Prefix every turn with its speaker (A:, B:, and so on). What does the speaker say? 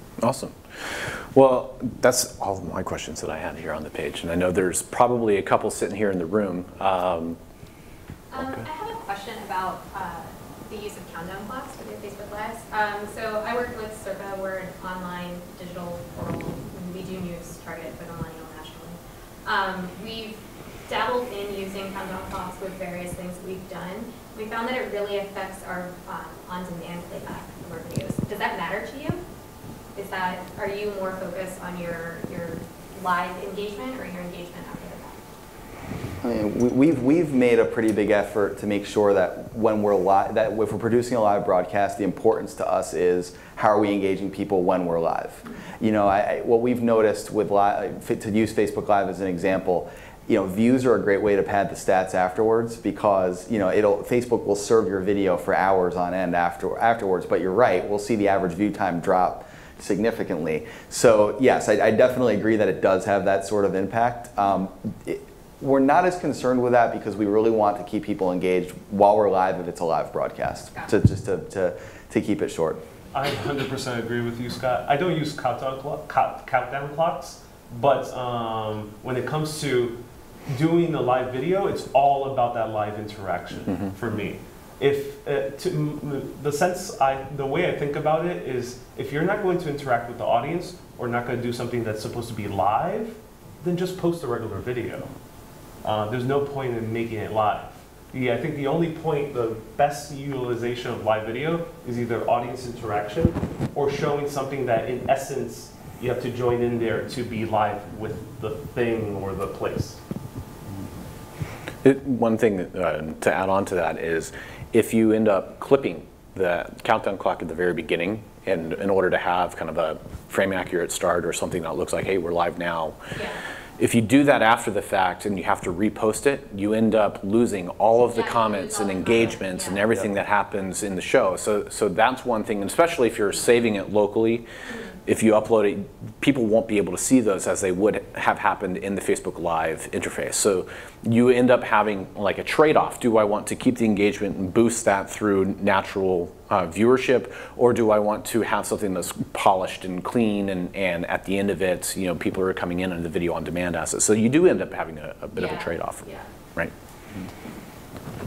A: Awesome. Well, that's all of my questions that I had here on the page, and I know there's probably a couple sitting here in the room. Um,
B: Um, I have a question about uh, the use of countdown clocks for your Facebook Lives. Um, so I work with Circa, we're an online digital portal. We do news targeted for the millennial nationally. Um, we've dabbled in using countdown clocks with various things we've done. We found that it really affects our um, on-demand playback of our videos. Does that matter to you? Is that, are you more focused on your, your live engagement or your engagement after the fact?
C: I mean, we- we've, we've made a pretty big effort to make sure that when we're live, that if we're producing a live broadcast, the importance to us is how are we engaging people when we're live. You know, I- what we've noticed with live, to use Facebook Live as an example, you know, views are a great way to pad the stats afterwards because you know it'll Facebook will serve your video for hours on end after afterwards. But you're right, we'll see the average view time drop significantly. So yes, I, I definitely agree that it does have that sort of impact. Um, it- we're not as concerned with that because we really want to keep people engaged while we're live if it's a live broadcast, to, just to, to, to keep it short.
D: I 100% agree with you, Scott. I don't use countdown, clock, countdown clocks, but um, when it comes to doing the live video, it's all about that live interaction for me. If uh, to, m- the sense I, the way I think about it is, if you're not going to interact with the audience or not going to do something that's supposed to be live, then just post a regular video. Uh, there's no point in making it live. Yeah, I think the only point, the best utilization of live video is either audience interaction or showing something that in essence you have to join in there to be live with the thing or the place.
A: It, one thing uh, to add on to that is if you end up clipping the countdown clock at the very beginning, and in order to have kind of a frame accurate start or something that looks like, hey, we're live now.
B: Yeah.
A: If you do that after the fact and you have to repost it, you end up losing all of the
B: Yeah,
A: comments and engagements
B: yeah.
A: and everything that happens in the show. So, so that's one thing, and especially if you're saving it locally. If you upload it, people won't be able to see those as they would have happened in the Facebook Live interface. So you end up having like a trade-off. Do I want to keep the engagement and boost that through natural uh, viewership, or do I want to have something that's polished and clean, and, and at the end of it, you know, people are coming in on the video on demand asset. So you do end up having a, a bit of a trade-off,
B: Yeah.
A: right?